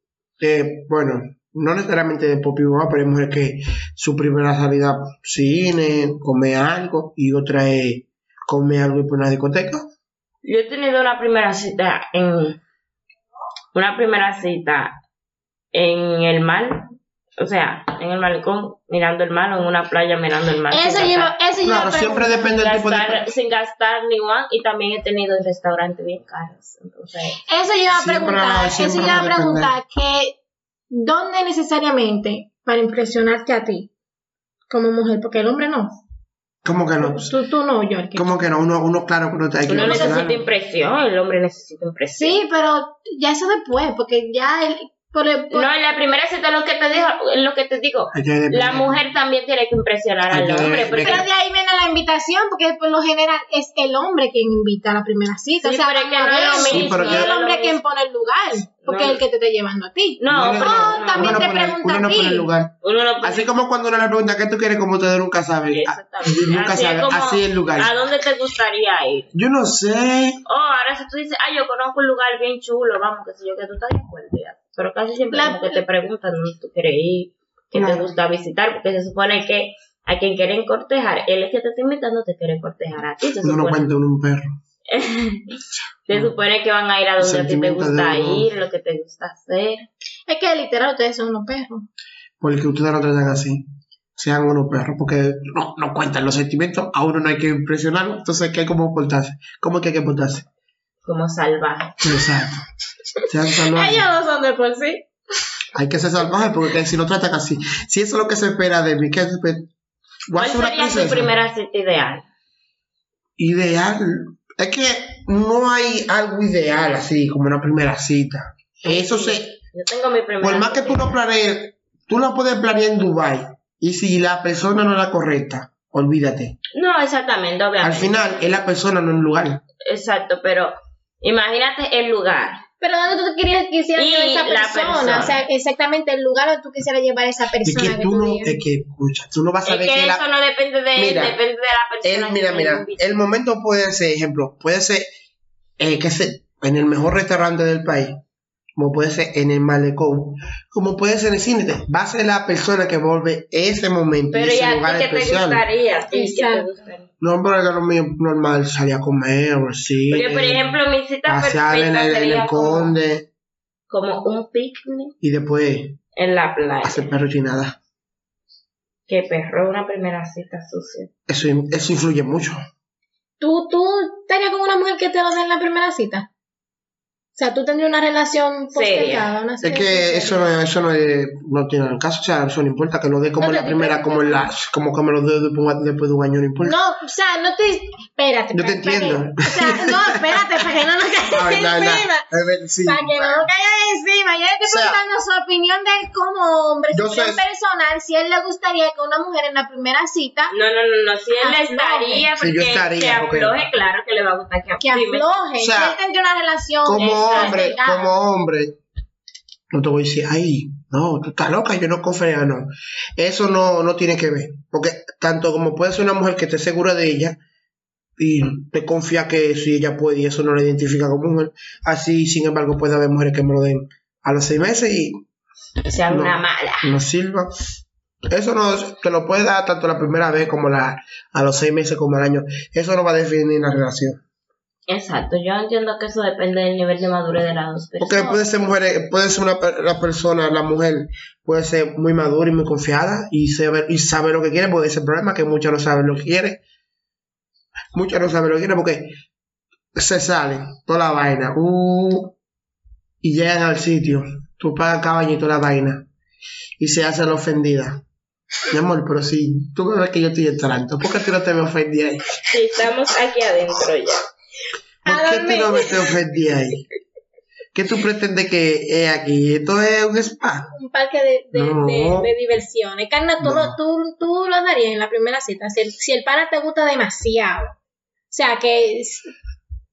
que, bueno, no necesariamente de pop y boba, pero hay mujeres que su primera salida cine, comer algo, y otra es comer algo y por una discoteca. Yo he tenido una primera cita en. Una primera cita en el mar. O sea, en el malecón, mirando el mar o en una playa mirando el mar. Eso sin lleva, gastar- eso lleva. Claro, siempre depende sin del tipo de... gastar, sin gastar ni one y también he tenido restaurantes bien caros. Entonces, Eso yo iba a Siempre preguntar, va- siempre eso yo iba va a a depender. preguntar que ¿dónde necesariamente para impresionarte a ti como mujer? Porque el hombre no. ¿Cómo que no? Tú, tú no, Yorkie. ¿Cómo que no? Uno, uno claro que uno te hay que uno necesita relacionar. impresión, el hombre necesita impresión. Sí, pero ya eso después, porque ya el, por el- por- No, en la primera cita lo que te digo, lo que te digo, Hay que depender. la mujer también tiene que impresionar al Hay que- hombre, porque pero de ahí viene la invitación, porque por lo general es el hombre quien invita a la primera cita. Sí, o sea, pero es que vamos no a es lo ver, Sí, mismo. pero y que- es el hombre No, quien pone el lugar, porque No. es el que te está llevando a ti. No, Uno pero- no, también uno te no pone- pregunta uno no a ti. pone el lugar. uno no puede- Así como cuando uno le pregunta qué tú quieres, como ustedes nunca saben. Exactamente. Nunca Así es sabe, como, así es el lugar. ¿A dónde te gustaría ir? Yo no sé. Oh, ahora si tú dices, ah, yo conozco un lugar bien chulo, vamos, que sé yo, que tú estás de acuerdo ya. Pero casi siempre La- como que te preguntan dónde tú quieres ir, qué te Claro. gusta visitar, porque se supone que a quien quieren cortejar, él es que te está invitando, te quiere cortejar a ti. Se Uno no supone, cuenta uno un perro. se supone que van a ir a donde a ti te Sentimiento de gusta uno. ir, lo que te gusta hacer. Es que literal ustedes son unos perros. Porque ustedes lo tratan así. Sean unos perros. Porque no, no cuentan los sentimientos. A uno no hay que impresionarlo. Entonces, ¿qué hay como portarse? ¿Cómo que hay que portarse? Como salvaje. Exacto. Sean salvajes. Ellos no son de por sí. Hay que ser salvajes porque si no tratan así. Si eso es lo que se espera de mí, ¿qué se espera? Voy a ¿Cuál ser una sería tu princesa. primera cita ideal? Ideal. Es que no hay algo ideal así como una primera cita. Eso se, Yo tengo mi primera Por más que cita tú no planees, tú la puedes planear en Dubai y si la persona no es la correcta, olvídate. No, exactamente, Al obviamente. final es la persona, no el lugar. Exacto, pero imagínate el lugar. Pero ¿dónde tú querías, quisieras Y llevar esa la persona? persona. O sea, exactamente el lugar donde tú quisieras llevar a esa Es persona que que tú tú no, digas. es que escucha, tú no vas a Es ver que que eso la, no depende de Mira, él, depende de la persona. él, que mira, me mira, invite. el momento puede ser, ejemplo, puede ser eh, que se, en el mejor restaurante del país, como puede ser en el malecón, como puede ser en el cine, va a ser la persona que vuelve ese momento, Pero ese ya lugar a ti que te especial. gustaría, a ti que te Exacto. gustaría. No, pero era lo mío normal, salir a comer o eh, así. Porque, por ejemplo, mi cita perfecta pasear en el, en el sería como, conde como un picnic y después en la playa. hacer perrochinada. Que perro, una primera cita sucia. Eso, eso influye mucho. ¿Tú, tú estarías con una mujer que te va a hacer en la primera cita? O sea, tú tendrías una relación Seria. postergada, una Es que eso no, eso no, es- no tiene el caso, o sea, eso no importa, que lo dé como No, en la te- primera, te- como en la, como que me lo dé después después de un año, no importa. No, o sea, no te... Espérate. Yo te pa- pa- entiendo. que- O sea, no, espérate, para que no nos caiga Ay, la- la- encima. a ver, sí. Para que no nos caiga encima. Yo estoy sea, preguntando su opinión de él como hombre, su yo sé- opinión personal, si a él le gustaría que una mujer en la primera cita Ah, No, no, no, Ah, no, si él Afloje. estaría, Sí, porque yo estaría, que porque- afloje, claro que le va a gustar que que afloje. O afloje, sea, que él tendría una relación Como hombre, postergada. como hombre, no te voy a decir, ay, no, tú estás loca, yo no confío, no. Eso no, no tiene que ver. Porque tanto como puede ser una mujer que esté segura de ella y te confía que si ella puede y eso no la identifica como mujer, así, sin embargo, puede haber mujeres que me lo den a los seis meses y O sea, No. una mala. no sirva. Eso no te lo puede dar tanto la primera vez como la, a los seis meses como al año. Eso no va a definir la relación. Exacto, yo entiendo que eso depende del nivel de madurez de las dos personas. Porque puede ser mujer, puede ser una per- la persona, la mujer, puede ser muy madura y muy confiada y sabe, y sabe lo que quiere, porque ese es el problema que muchas no saben lo que quiere. Muchas no saben lo que quiere porque se sale toda la vaina. uh, y llegan al sitio. Tú pagas cabaña y toda la vaina. y se hace la ofendida. Mi amor, pero si tú me ves que yo estoy entrando, ¿por qué tú no te me ofendí ahí? Sí, estamos aquí adentro ya. ¿Por A qué tú no me dormir. te ofendí ahí? ¿Qué tú pretendes que es aquí? ¿Esto es un spa? Un parque de, de, No. de- de diversiones. Carna, tú, No. tú, tú lo darías en la primera cita. Si el, si el pana te gusta demasiado. O sea, que. es-